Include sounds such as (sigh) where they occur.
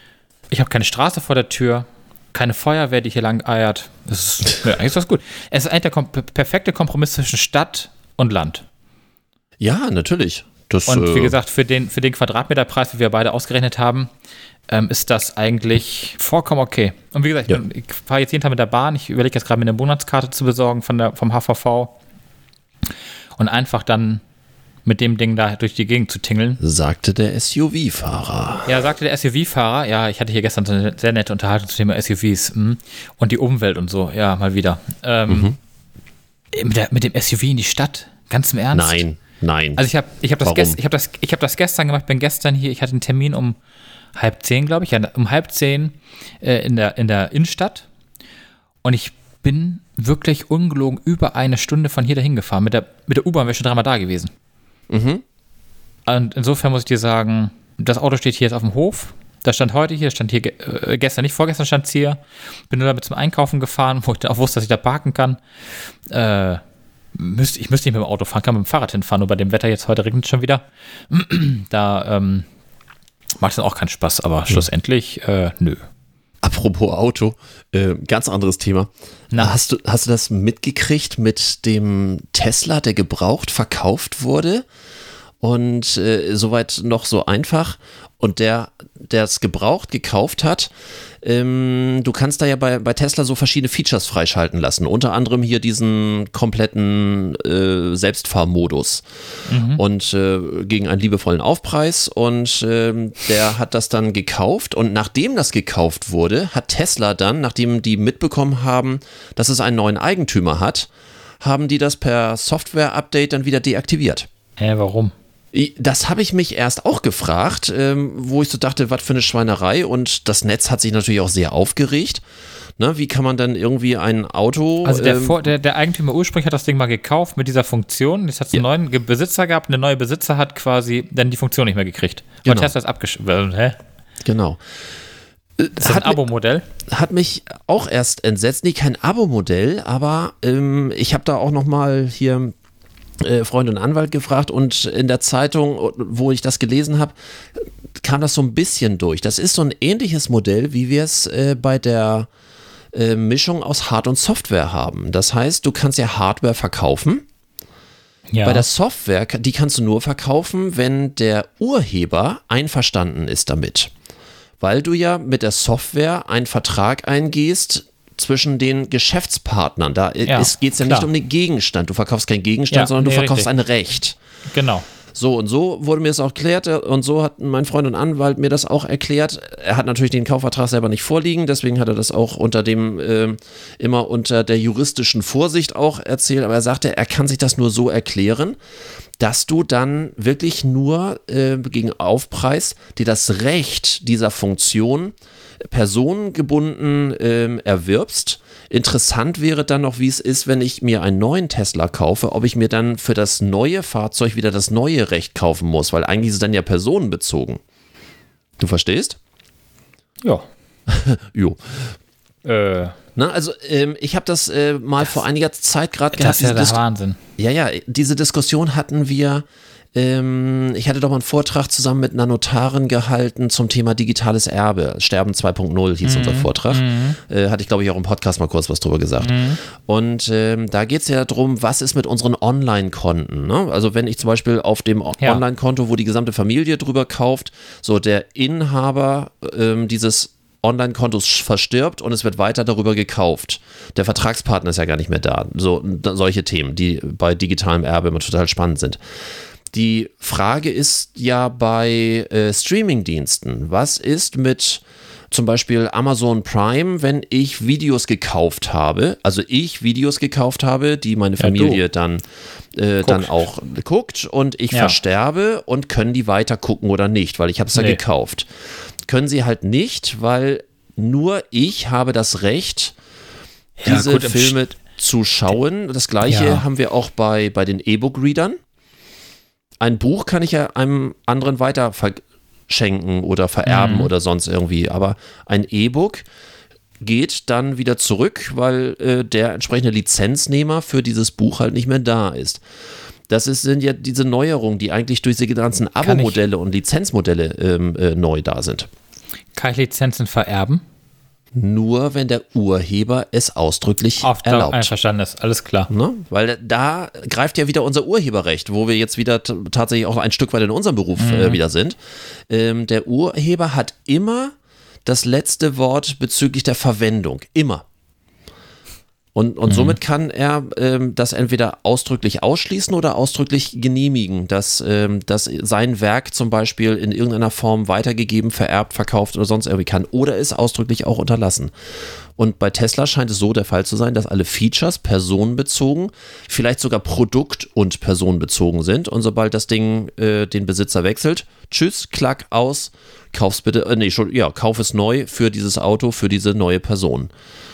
Ich habe keine Straße vor der Tür, keine Feuerwehr, die hier lang eiert. Das ist, ja, eigentlich ist das gut. Es ist eigentlich der kom perfekte Kompromiss zwischen Stadt und Land. Ja, natürlich. Das, Und wie äh, gesagt, für den, für den Quadratmeterpreis, wie wir beide ausgerechnet haben, ähm, ist das eigentlich vollkommen okay. Und wie gesagt, Ja. ich, ich fahre jetzt jeden Tag mit der Bahn. Ich überlege jetzt gerade, mir eine Monatskarte zu besorgen von der, vom HVV. Und einfach dann mit dem Ding da durch die Gegend zu tingeln. sagte der SUV-Fahrer. Ja, sagte der SUV-Fahrer. Ja, ich hatte hier gestern so eine sehr nette Unterhaltung zum Thema SUVs hm. und die Umwelt und so. Ja, mal wieder. Ähm, mit, der, mit dem SUV in die Stadt? Ganz im Ernst? Nein, nein. Also ich habe ich hab das, gest, ich hab das, ich hab das gestern gemacht, bin gestern hier, ich hatte einen Termin um halb zehn, glaube ich, um halb zehn äh, in, der, in der Innenstadt und ich bin wirklich ungelogen über eine Stunde von hier dahin gefahren. Mit der, mit der U-Bahn wäre ich schon dreimal da gewesen. Mhm. Und insofern muss ich dir sagen, das Auto steht hier jetzt auf dem Hof. Das stand heute hier, stand hier äh, gestern, nicht vorgestern stand es hier. Bin nur damit zum Einkaufen gefahren, wo ich dann auch wusste, dass ich da parken kann. Äh, müsst, ich müsste nicht mit dem Auto fahren, kann mit dem Fahrrad hinfahren, nur bei dem Wetter jetzt heute regnet es schon wieder. (clears throat) da ähm, macht es dann auch keinen Spaß, aber schlussendlich, äh, nö. Apropos Auto, äh, ganz anderes Thema. Na. Hast, du, hast du das mitgekriegt mit dem Tesla, der gebraucht verkauft wurde? Und äh, soweit noch so einfach. Und der, der es gebraucht gekauft hat, ähm, du kannst da ja bei, bei Tesla so verschiedene Features freischalten lassen. Unter anderem hier diesen kompletten äh, Selbstfahrmodus. Und äh, gegen einen liebevollen Aufpreis. Und ähm, der hat das dann gekauft. Und nachdem das gekauft wurde, hat Tesla dann, nachdem die mitbekommen haben, dass es einen neuen Eigentümer hat, haben die das per Software-Update dann wieder deaktiviert. Hä, warum? Das habe ich mich erst auch gefragt, ähm, wo ich so dachte, was für eine Schweinerei. Und das Netz hat sich natürlich auch sehr aufgeregt. Ne, wie kann man dann irgendwie ein Auto. Also der, ähm, Vor der, der Eigentümer ursprünglich hat das Ding mal gekauft mit dieser Funktion. Jetzt hat es einen neuen Besitzer gehabt. Der neue Besitzer hat quasi dann die Funktion nicht mehr gekriegt. Genau. Und Tesla ist abgeschlossen. Hä? genau. Äh, Ist das ein hat mi- Abo-Modell? hat mich auch erst entsetzt. Nee, kein Abo-Modell, aber ähm, ich habe da auch noch mal hier äh, Freund und Anwalt gefragt und in der Zeitung, wo ich das gelesen habe, kam das so ein bisschen durch. Das ist so ein ähnliches Modell, wie wir es äh, bei der äh, Mischung aus Hard- und Software haben. Das heißt, du kannst ja Hardware verkaufen. Ja. Bei der Software, die kannst du nur verkaufen, wenn der Urheber einverstanden ist damit. Weil du ja mit der Software einen Vertrag eingehst zwischen den Geschäftspartnern. Da Ja, geht es ja nicht klar. um den Gegenstand. Du verkaufst keinen Gegenstand, Ja, sondern du nee, verkaufst richtig. ein Recht. genau. So und so wurde mir das auch erklärt und so hat mein Freund und Anwalt mir das auch erklärt. Er hat natürlich den Kaufvertrag selber nicht vorliegen, deswegen hat er das auch unter dem ähm, immer unter der juristischen Vorsicht auch erzählt, aber er sagte, er kann sich das nur so erklären, dass du dann wirklich nur äh, gegen Aufpreis dir das Recht dieser Funktion personengebunden ähm, erwirbst. Interessant wäre dann noch, wie es ist, wenn ich mir einen neuen Tesla kaufe, ob ich mir dann für das neue Fahrzeug wieder das neue Recht kaufen muss, weil eigentlich ist es dann ja personenbezogen. Du verstehst? Ja. (laughs) Jo. Äh, Na, also ähm, ich habe das äh, mal vor einiger Zeit gerade das gehabt. ist ja der Wahnsinn. Ja, ja, diese Diskussion hatten wir. Ähm, ich hatte doch mal einen Vortrag zusammen mit einer Notarin gehalten zum Thema digitales Erbe. Sterben 2.0 hieß unser Vortrag. Äh, hatte ich, glaube ich, auch im Podcast mal kurz was drüber gesagt. Und ähm, da geht es ja darum, was ist mit unseren Online-Konten. Ne? Also, wenn ich zum Beispiel auf dem Ja. Online-Konto, wo die gesamte Familie drüber kauft, so der Inhaber ähm, dieses Online-Kontos verstirbt und es wird weiter darüber gekauft. Der Vertragspartner ist ja gar nicht mehr da. So da- solche Themen, die bei digitalem Erbe immer total spannend sind. Die Frage ist ja bei äh, Streamingdiensten, was ist mit zum Beispiel Amazon Prime, wenn ich Videos gekauft habe, also ich Videos gekauft habe, die meine Familie dann, äh, dann auch guckt und ich Ja. versterbe und können die weiter gucken oder nicht, weil ich habe es ja Nee. gekauft. Können sie halt nicht, weil nur ich habe das Recht, Ja, diese gut, im Filme zu schauen. Das gleiche Ja. haben wir auch bei, bei den E-Book-Readern. Ein Buch kann ich ja einem anderen weiter verschenken oder vererben Mhm. oder sonst irgendwie. Aber ein E-Book geht dann wieder zurück, weil äh, der entsprechende Lizenznehmer für dieses Buch halt nicht mehr da ist. Das ist, sind ja diese Neuerungen, die eigentlich durch diese ganzen Abo-Modelle und Lizenzmodelle ähm, äh, neu da sind. Kann ich Lizenzen vererben? Nur wenn der Urheber es ausdrücklich Auf erlaubt. einverstanden ist, alles klar. Ne? Weil da greift ja wieder unser Urheberrecht, wo wir jetzt wieder tatsächlich auch ein Stück weit in unserem Beruf äh, wieder sind. Ähm, der Urheber hat immer das letzte Wort bezüglich der Verwendung. Immer. Und, und somit kann er ähm, das entweder ausdrücklich ausschließen oder ausdrücklich genehmigen, dass, ähm, dass sein Werk zum Beispiel in irgendeiner Form weitergegeben, vererbt, verkauft oder sonst irgendwie kann. Oder es ausdrücklich auch unterlassen. Und bei Tesla scheint es so der Fall zu sein, dass alle Features personenbezogen, vielleicht sogar produkt- und personenbezogen sind. Und sobald das Ding äh, den Besitzer wechselt, tschüss, klack, aus, kauf's bitte, äh, nee, schon, ja, kauf es neu für dieses Auto, für diese neue Person.